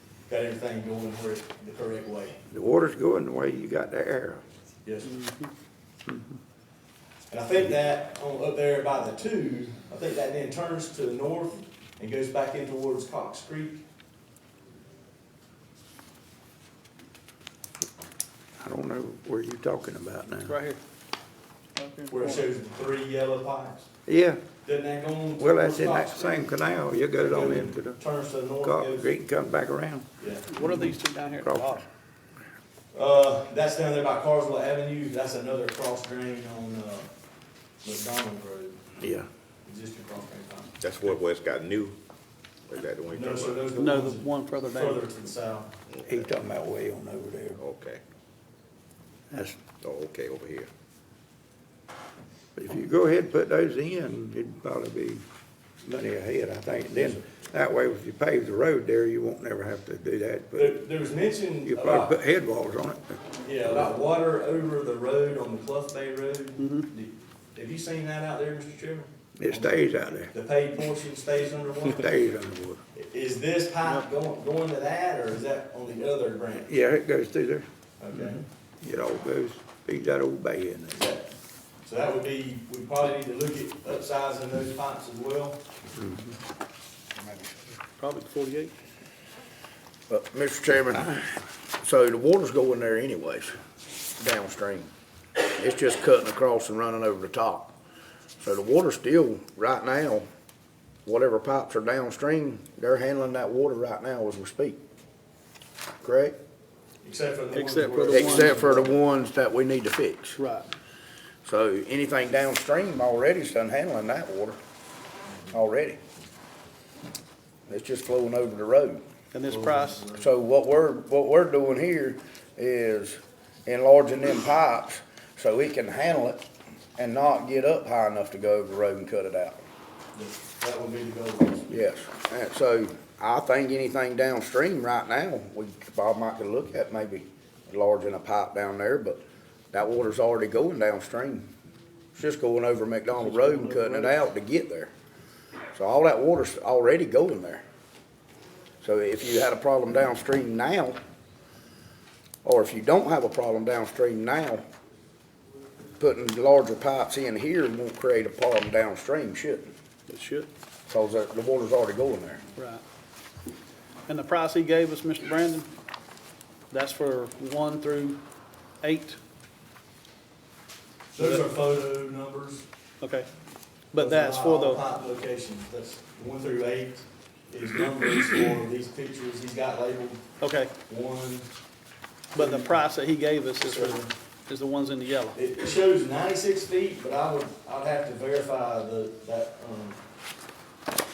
got everything going where it's the correct way. The water's going the way you got the air. Yes. And I think that, on- up there by the two, I think that then turns to the north and goes back in towards Cox Creek. I don't know where you're talking about now. Right here. Right here in the Where it corner. shows the three yellow pipes. Yeah, Doesn't that go on? well, that's in that towards Cox same canal. You go Creek? down into the Turns to the north. Cox goes- Creek, and come back around. Yeah. What are these two down here at the Crawford. bottom? Uh, that's down there by Carswell Avenue. That's another cross drain on, uh, McDonald Road, Yeah. existing cross drain pipe. That's what, where it's got new, or is that the one you're No, sir, talking about? those are the No, ones the one further further down. to the south. He talking about way on over there. Okay, That's, oh, okay, over here. if you go ahead and put those in, it'd probably be money ahead, I think. Then, that way, if you pave the road there, you won't never have to do that, There, but there was mention you'll about probably put head walls on it. Yeah, about water over the road on McCluff Bay Road. Mm-hmm. Do- Have you seen that out there, Mr. Chairman? It stays out there, The paved portion stays It underwater? stays underwater. Is this pipe going, going to that, or is that on the other branch? Yeah, it goes through there. Okay. Mm-hmm. It all goes, feeds that old bay in Is there. that- So that would be, we probably need to look at upsizing those pipes as well. Probably the forty-eight. Uh, Mr. Chairman, so the water's going there anyways, downstream. It's just cutting across and running over the top. So the water's still, right now, whatever pipes are downstream, they're handling that water right now as we speak. Correct? Except for the ones Except for where- the ones- Except for the ones that we need to fix. Right. So anything downstream already is done handling that water, already. It's just flowing over the road. And this price, So what we're, what we're doing here is enlarging them pipes so it can handle it and not get up high enough to go over the road and cut it out. That would be the goal. Yes, and so I think anything downstream right now, we, Bob might could look at maybe enlarging a pipe down there, but that water's already going downstream. It's just going over McDonald Road and cutting it out to get there. So all that water's already going there. So if you had a problem downstream now, or if you don't have a problem downstream now, putting larger pipes in here won't create a problem downstream, shouldn't? it should, Cause the, the water's already going there. right. And the price he gave us, Mr. Brandon, that's for one through eight, Those are photo numbers. okay? But Those are that's not for all the, Pipe locations, that's one through eight is numbers for these pictures. He's got labeled okay, one, but the price that he gave us is Sure. for, is the ones in the yellow. It shows ninety-six feet, but I would, I'd have to verify the, that, um,